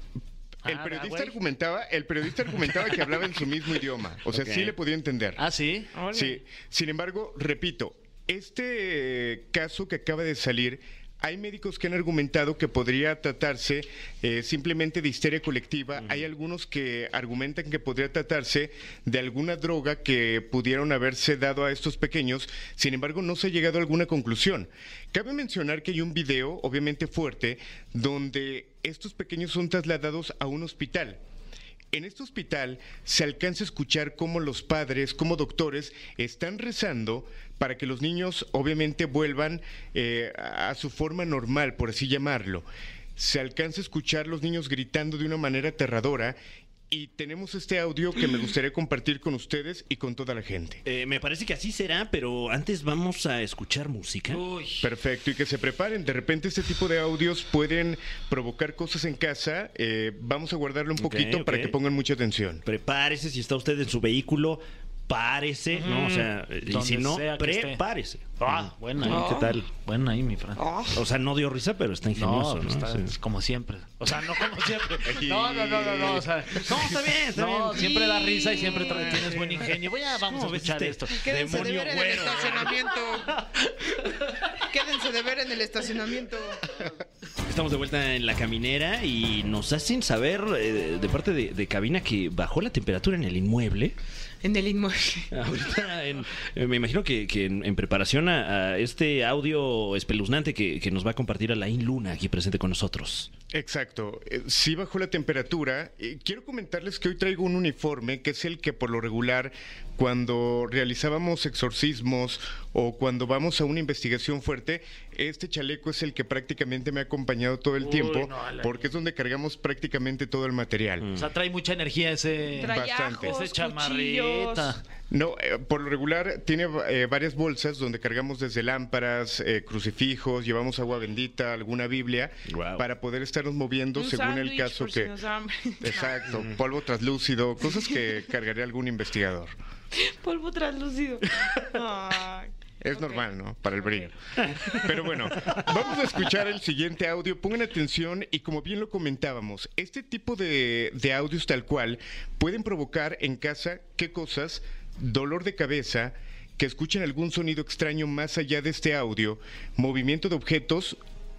Ah, periodista güey. argumentaba, el periodista argumentaba que hablaba en su mismo idioma. O sea, Ok. sí le podía entender. Ah, sí. Sí. Sin embargo, repito, este eh, caso que acaba de salir, hay médicos que han argumentado que podría tratarse eh, simplemente de histeria colectiva. Hay algunos que argumentan que podría tratarse de alguna droga que pudieron haberse dado a estos pequeños. Sin embargo, no se ha llegado a alguna conclusión. Cabe mencionar que hay un video, obviamente fuerte, donde estos pequeños son trasladados a un hospital. En este hospital se alcanza a escuchar cómo los padres, como doctores, están rezando para que los niños obviamente vuelvan eh, a su forma normal, por así llamarlo. Se alcanza a escuchar los niños gritando de una manera aterradora y tenemos este audio que me gustaría compartir con ustedes y con toda la gente. Eh, me parece que así será, pero antes vamos a escuchar música. Perfecto, y que se preparen. De repente este tipo de audios pueden provocar cosas en casa. Eh, vamos a guardarlo un poquito para ok. que pongan mucha atención. Prepárese, si está usted en su vehículo, párese, ¿no? O sea, eh, y Donde si no, sea que esté. prepárese. Ah, buena. Mm. ahí. ¿Qué tal? Buena ahí, mi Fran. O sea, no dio risa, pero está ingenioso, ¿no? No, pues está- Sí. es como siempre. O sea, no como siempre. No, no, no, no, no. O sea, No, está bien, está no, bien. siempre da risa y siempre tra- tienes buen ingenio. Voy a, vamos a ¿Cómo ves escuchar este? esto. Quédense Demonio de ver en el güero. estacionamiento. Quédense de ver en el estacionamiento. Estamos de vuelta en la caminera y nos hacen saber eh, de parte de, de cabina que bajó la temperatura en el inmueble. En el inmueble. Ahorita en- eh, me imagino que, que en, en preparación a, a este audio espeluznante que, que nos va a compartir Alain Luna aquí presente con nosotros. Exacto. Eh, sí bajó la temperatura. Eh, quiero comentarles que hoy traigo un uniforme que es el que por lo regular cuando realizábamos exorcismos o cuando vamos a una investigación fuerte, este chaleco es el que prácticamente me ha acompañado todo el tiempo no, Alan. porque es donde cargamos prácticamente todo el material. Mm. O sea, trae mucha energía ese. Trae Bastante. ajos, ese chamarrita. cuchillos. No, eh, por lo regular tiene eh, varias bolsas donde cargamos desde lámparas, eh, crucifijos, llevamos agua bendita, alguna Biblia, Guau. para poder estarnos moviendo Un según el sándwich, caso por si que... nos da hambre. Exacto, polvo traslúcido, cosas que cargaría algún investigador. Polvo translúcido. Ay, Es ok. normal, ¿no? Para el Ok. brillo. Pero bueno, vamos a escuchar el siguiente audio. Pongan atención y como bien lo comentábamos, este tipo de, de audios tal cual pueden provocar en casa, ¿qué cosas? Dolor de cabeza, que escuchen algún sonido extraño más allá de este audio, movimiento de objetos.